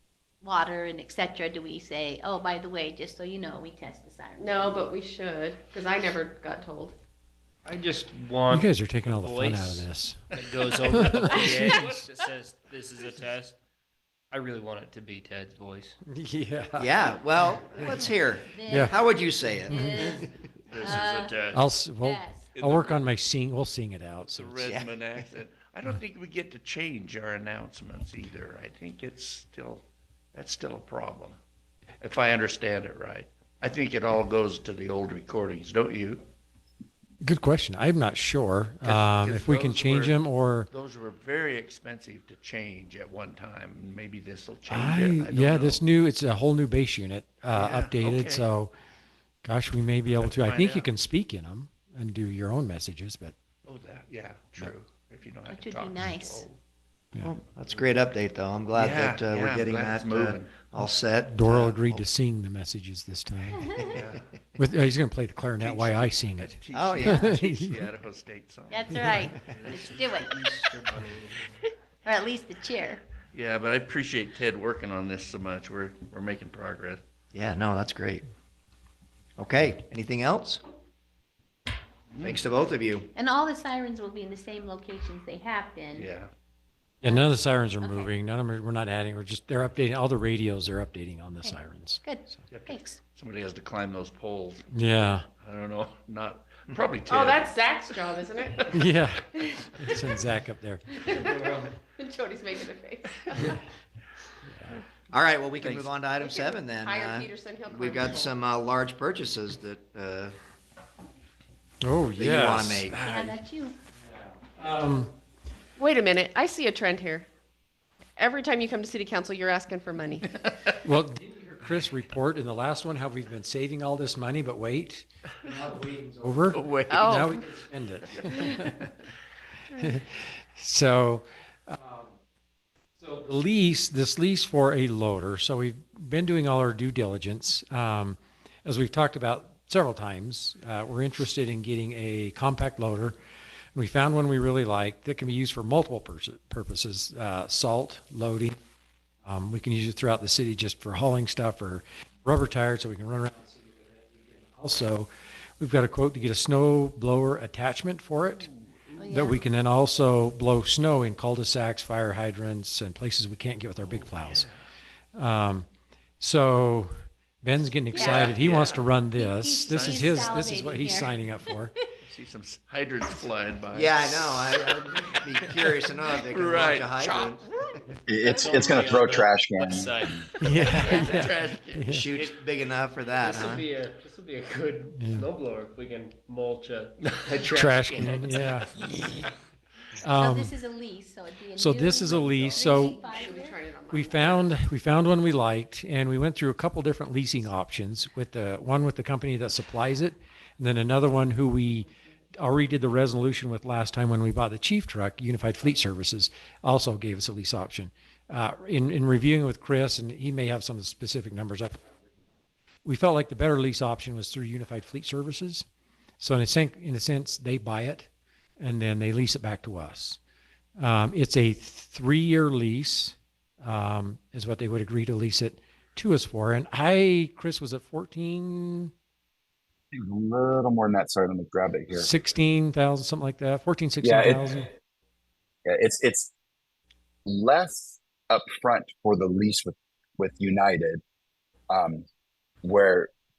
water and et cetera, do we say, oh, by the way, just so you know, we test the siren? No, but we should, because I never got told. I just You want guys are taking all the fun out of voice. this. that goes over the PA that says this is a test. I really want it to be Ted's voice. Yeah. Yeah, well, let's hear. Yeah. How would you say it? This is This Uh, is a test. I'll, s- we'll, best. In I'll the- work on my sing, we'll sing it out. It's a so it's- Redmond accent. I don't think we get to change our announcements either. I think it's still, that's still a problem, if I understand it right. I think it all goes to the old recordings, don't you? Good question. I'm not sure, um, Because if we can those change were- them or, Those were very expensive to change at one time. and Maybe this will change it. I, I don't yeah, know. this new, it's a whole new base unit, uh, Yeah, okay. updated. So gosh, we may be able Let's to, I find think you out. can speak in them and do your own messages, but Oh, that, yeah, true. If you don't have Which to would be talk. to Oh, nice. people. Well, That's a great update, though. I'm glad Yeah, that uh, yeah, we're I'm getting glad it's that uh, moving. all set. Doral Uh, agreed to sing the messages this time. Yeah. With, uh, he's going to play the clarinet Teach while them. I sing That's it. teach Oh, the- yeah. teach the Idaho State song. That's right, let's do it, or at least the chair. Yeah, but I appreciate Ted working on this so much. We're, we're making progress. Yeah, no, that's great. Okay, anything else? Thanks to both of you. And all the sirens will be in the same locations they have been. Yeah. And none of the sirens are Okay. moving. None of them, are- we're not adding, we're just, they're updating, all the radios are updating on the Okay. sirens. Good, Yep. thanks. Somebody has to climb those poles. Yeah, I don't know. Not probably Ted. Oh, that's Zach's job, isn't it? yeah. Send Zach up there. Jody's making a face. All right, well, we can Thanks. move on to item seven then. Hire Uh, Peterson, he'll. climb We've got people. some uh, large purchases that, uh, Oh, that you want yes. to make. Yeah, that's you. Um, Wait a minute, I see a trend here. Every time you come to city council, you're asking for money. Well, did you hear Chris report in the last one how we've been saving all this money, but wait? now the waiting's Over? Oh, wait. Oh. Now we can spend it. So, um, so the lease, this lease for a loader, so we've been doing all our due diligence. Um, As we've talked about several times, uh, we're interested in getting a compact loader. We found one we really like that can be used for multiple pers- purposes, uh, salt, loading. Um, we can use it throughout the city just for hauling stuff or rubber tires so we can run around. the city with it. Also, we've got a quote to get a snow blower attachment for it Oh, that we can then also blow snow in cul-de-sacs, fire hydrants, and places we can't get with our big plows. Um, so Ben's getting excited. He wants to run this. He's- This is he's his, this is what salivating he's here. signing up for. See some s- hydrants flying by. Yeah, I know. I- I'd be curious to know if they can launch Right. a hydrant. It's That's it's going only to throw on the trash cans. Website. Yeah. Trash can. Shoots big enough for that, This will huh? be a, this will be a good Yeah. snowblower if we can mulch a. Trash can, yeah. So Um, this is a lease, so it'd be a so new this is a lease, so We lease. tried it on we mine. found, we found one we liked and we went through a couple different leasing options with the, one with the company that supplies it. And then another one who we already did the resolution with last time when we bought the chief truck, Unified Fleet Services, also gave us a lease option. Uh, in, in reviewing with Chris, and he may have some specific numbers up. We felt like the better lease option was through Unified Fleet Services. So in a sense, in a sense, they buy it and then they lease it back to us. Um, it's a three-year lease, um, is what they would agree to lease it to us for. And I, Chris, was at 14, A little more than that. Sorry, let me grab it here. 16,000, something like that, 14, Yeah, it- 16,000. Yeah, it's it's less upfront for the lease with with United, um, where